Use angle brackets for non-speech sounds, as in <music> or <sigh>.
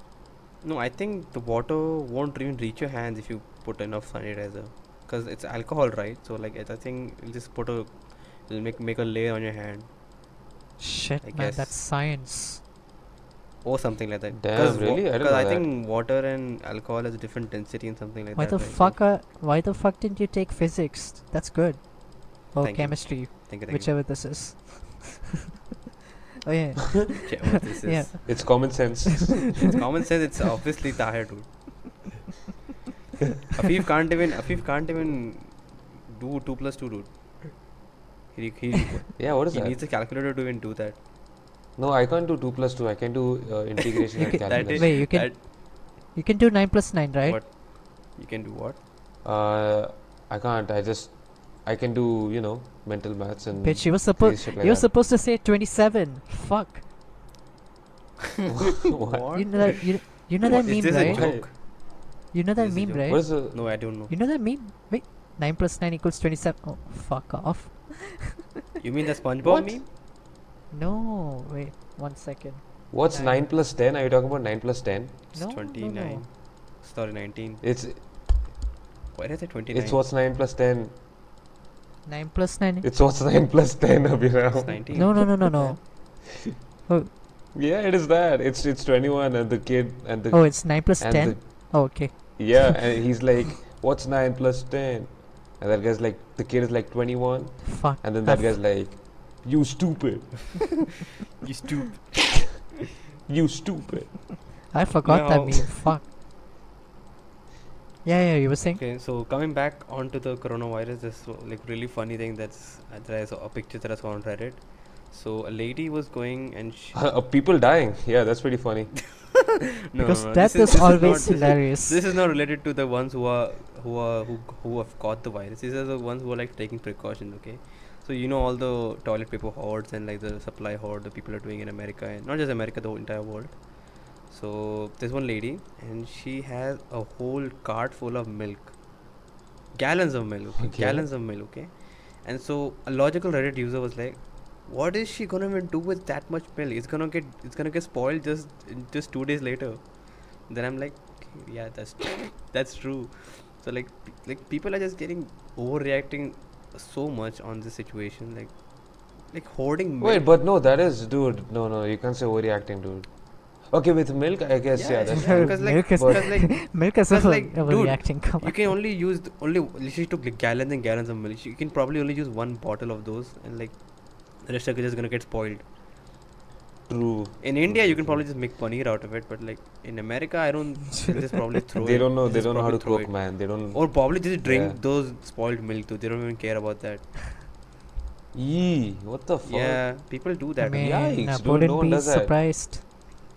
No, I think the water won't even reach your hands if you put enough sanitizer, because it's alcohol, right? So like, it, I think it'll just put a, it'll make make a layer on your hand. Shit, I man, guess. that's science. or something like that. Damn, 'Cause wa- really? I didn't 'cause know I that. think water and alcohol has different density and something like Why that. the right? So- fuck are, Why the fuck didn't you take physics? That's good. Or Thank you. chemistry, Thank you, thank you. <laughs> whichever this is. <laughs> oh yeah. Che- what this <laughs> Yeah. is. It's <laughs> common sense. <laughs> It's common sense. It's obviously Tahir, dude. Afif can't even. Afif can't even do two plus two, dude. He, he, yeah. What is he that? needs a calculator to even do that. No, I can't do two plus two. I can do uh, integration and can- That is, calculus. Wait, you can- that, You can do nine plus nine, right? What? You can do what? Uh, I can't. I just. I can do you know mental maths and. Bitch, you were supposed crazy shit like you were that. supposed to say twenty-seven. Fuck. <laughs> <laughs> What? You know that you, you know that What? Is meme, this a right? Why? joke? You know that Is this a meme, joke? right? <laughs> What is the? No, I don't know. You know that meme? Wait, nine plus nine equals twenty-seven. Oh, fuck off. You mean the SpongeBob What? meme? No, wait, one second. What's Nine. nine plus ten? Are you talking about nine plus ten? It's No, no, no. 29. Sorry, 19. It's Why did I say 29? it's what's nine plus ten. 9 plus 9? It's also 9 <laughs> plus 10, It's Abhirav. 19. No, no, no, no, <laughs> no. Yeah, it is that. It's it's 21 and the kid and the Oh, it's 9 plus and 10? Oh, okay. The, yeah, and he's like, "What's 9 plus 10?" And that guy's like, the kid is like 21, Fuck. and then that guy's like, "You stupid. You stupid. You <laughs> stupid." I forgot that No. meme. Fuck. Yeah, yeah, you were saying? Okay, so coming back onto the coronavirus, this w- like really funny thing that's uh, that I saw a picture that I saw on Reddit. So a lady was going and she, Uh, people dying. Yeah, that's pretty <laughs> funny. <laughs> no, because no, no, that this is, this is is, <laughs> not- always this is- hilarious. This is not related to the ones who are who are who, g- who have caught the virus. These are the ones who are like taking precautions. Okay, so you know all the toilet paper hoards and like the supply hoard the people are doing in America and not just America, the whole entire world. So there's one lady and she has a whole cart full of milk, gallons of milk, okay? Okay. gallons of milk. Okay, and so a logical Reddit user was like. What is she gonna even do with that much milk? It's gonna get it's gonna get spoiled just just two days later. Then I'm like, yeah, that's that's true. <laughs> So like p- like people are just getting overreacting so much on this situation, like like hoarding milk. Wait, but no, that is, dude. No, no, you can't say overreacting, dude. Okay, with milk, I guess. Yeah, <laughs> that's yeah, true. because like, Milk is- because like Milk is Because, over, like, dude, overreacting. Come on. you can only use th- only w- she took like gallons and gallons of milk. You can probably only use one bottle of those, and like the rest of it is gonna get spoiled. True. In India, you can probably just make paneer out of it, but like in America, I don't. They'll just <laughs> probably throw. They it. don't know. They'll They just don't know how to probably throw cook, it. man. They don't. Or probably just drink Yeah. those spoiled milk too. They don't even care about that. Yee, what the fuck? Yeah, people do that. Man, Yikes, I dude, wouldn't no one be does that. surprised.